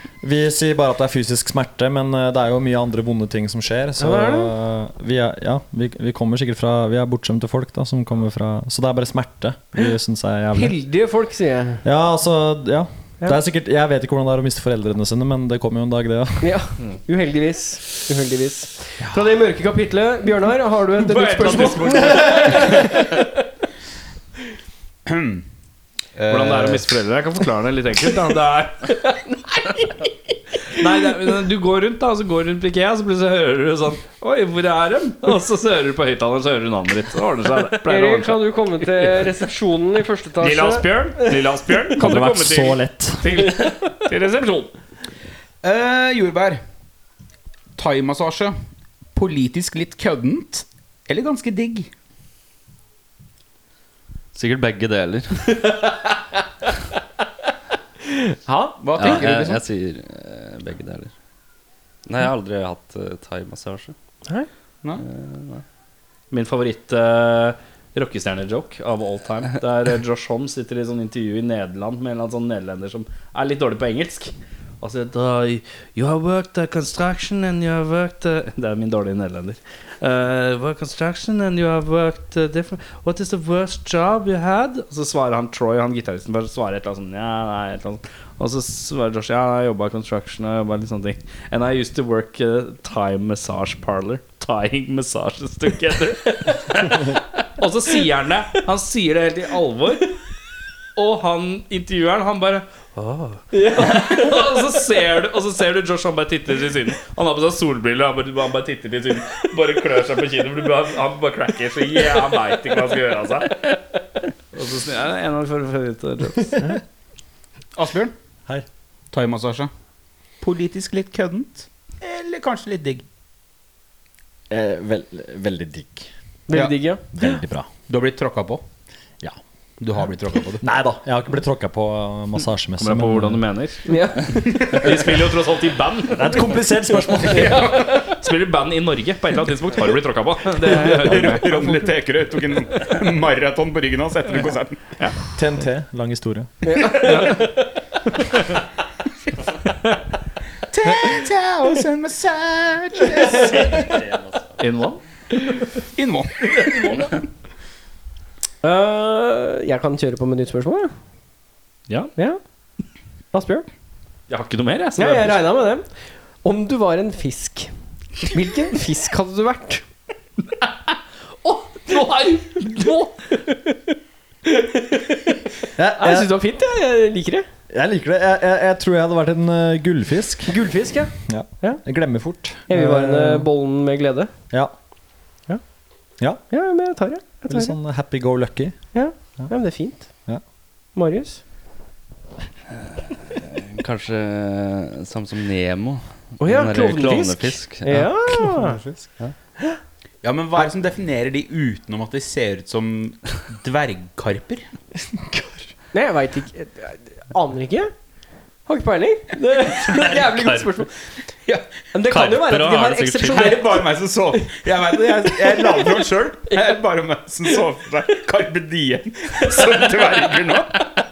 vi sier bare at det er fysisk smerte, men eh, det er jo mye andre vonde ting som skjer. Så Ja, det er eh, vi er, ja, vi, vi kommer sikkert fra Vi er bortskjemte folk, da, som kommer fra Så det er bare smerte vi syns er jævlig. Heldige folk, sier jeg. Ja, altså Ja. Ja. Det er sikkert, jeg vet ikke hvordan det er å miste foreldrene sine, men det kommer jo en dag, det òg. Ja, Mm. uheldigvis. Uheldigvis. Fra det mørke kapitlet, Bjørnar, har du et nytt spørsmål? Hvordan det er å miste foreldre? Jeg kan forklare det litt enkelt. Da. Det er Nei, det er, men du går rundt da og så går du rundt på IKEA, og så plutselig hører du sånn Oi, hvor er dem? Og så hører du på høyttaleren, så hører du navnet ditt. Så ordner seg det. Pleier å Erik, ordne seg. kan du komme til resepsjonen i første etasje? Lille Asbjørn, Lille Asbjørn, kan Det dere har komme vært så til, lett. til, til resepsjon? Eh, jordbær. Thaimassasje. Politisk litt køddent. Eller ganske digg. Sikkert begge deler. Hva Ja, tenker jeg, du? Liksom? jeg sier eh, begge deler. Nei, jeg har aldri hatt uh, thaimassasje. Min favoritt uh, rockestjerne-joke av all time. Der eh, Josh Homme sitter i sånn intervju i Nederland med en eller annen sånn nederlender som er litt dårlig på engelsk. Og så da, You have worked uh, construction and you have worked uh, Det er min dårlige nederlender. Uh, work construction and you have worked uh, different What is the worst job you had? Og så svarer han Troy, han gitaristen, bare svarer et eller annet sånn Ja, nei, et eller annet sånt. Og så svarer Josh ja, jeg jobba i construction og jobbet litt sånne ting. And I used to work uh, Thai massage parlor. Tying massages together. og så sier han det. Han sier det helt i alvor. Og han intervjueren, han bare «Åh». og, så ser du, og så ser du Josh, han bare titter til siden. Han har på seg solbriller, han bare, han bare titter til siden. Bare klør seg på kinnet. for du bare- Han bare cracker så yeah, han veit ikke hva han skal gjøre altså. av seg. Og så snur jeg en av de favoritter. Asbjørn? Hei. Thaimassasje. Politisk litt køddent. Eller kanskje litt digg. Eh, vel, veldig digg. Veldig digg, ja. Veldig bra. Du har blitt tråkka på. Ja. Du har blitt tråkka på, du. Nei da, jeg har ikke blitt tråkka på eh, massasjemessig. Kommer an på men- hvordan du mener. ja. Vi spiller jo tross alt i band. Det er et eh, komplisert spørsmål. Spiller band i Norge på et eller annet tidspunkt. Har du blitt tråkka på? Det Ronny Tekerøy tok en maraton på ryggen hans etter konserten. TNT, lang historie. Ten thousand massages In one? In one. Øh, jeg kan kjøre på med nytt spørsmål, jeg. Ja. Ja. Asbjørn? Jeg har ikke noe mer, jeg. så Ja, det- jeg regna med det. Om du var en fisk, hvilken fisk hadde du vært? Nå er du Nå! Jeg, Nei, Jeg jeg, syns det var fint, jeg. Jeg liker det. jeg liker det. Jeg, jeg, jeg tror jeg hadde vært en eh, gullfisk. Gullfisk, ja. Jeg glemmer fort. Evigvarende Eh, bollen med glede. ja. Ja, men jeg tar det. Jeg tar Litt det. sånn happy go lucky. Ja, men det er fint. Ja. Marius? Kanskje eh, samme som Nemo. Å ja, Den der klovnefisk. klovnefisk. Ja. Ja. Ja, men Hva er det som definerer de utenom at de ser ut som dvergkarper? Nei, jeg veit ikke. Jeg- jeg Aner ikke. Har ikke peiling. Det er et jævlig godt spørsmål. Ja. Men det kan jo være at Karper de og har er det sikkert Er eksepsjonelle det bare meg som så Jeg vet det, jeg, jeg la det fram sjøl. Det er bare meg som så for meg Carpe Diem som dverger nå.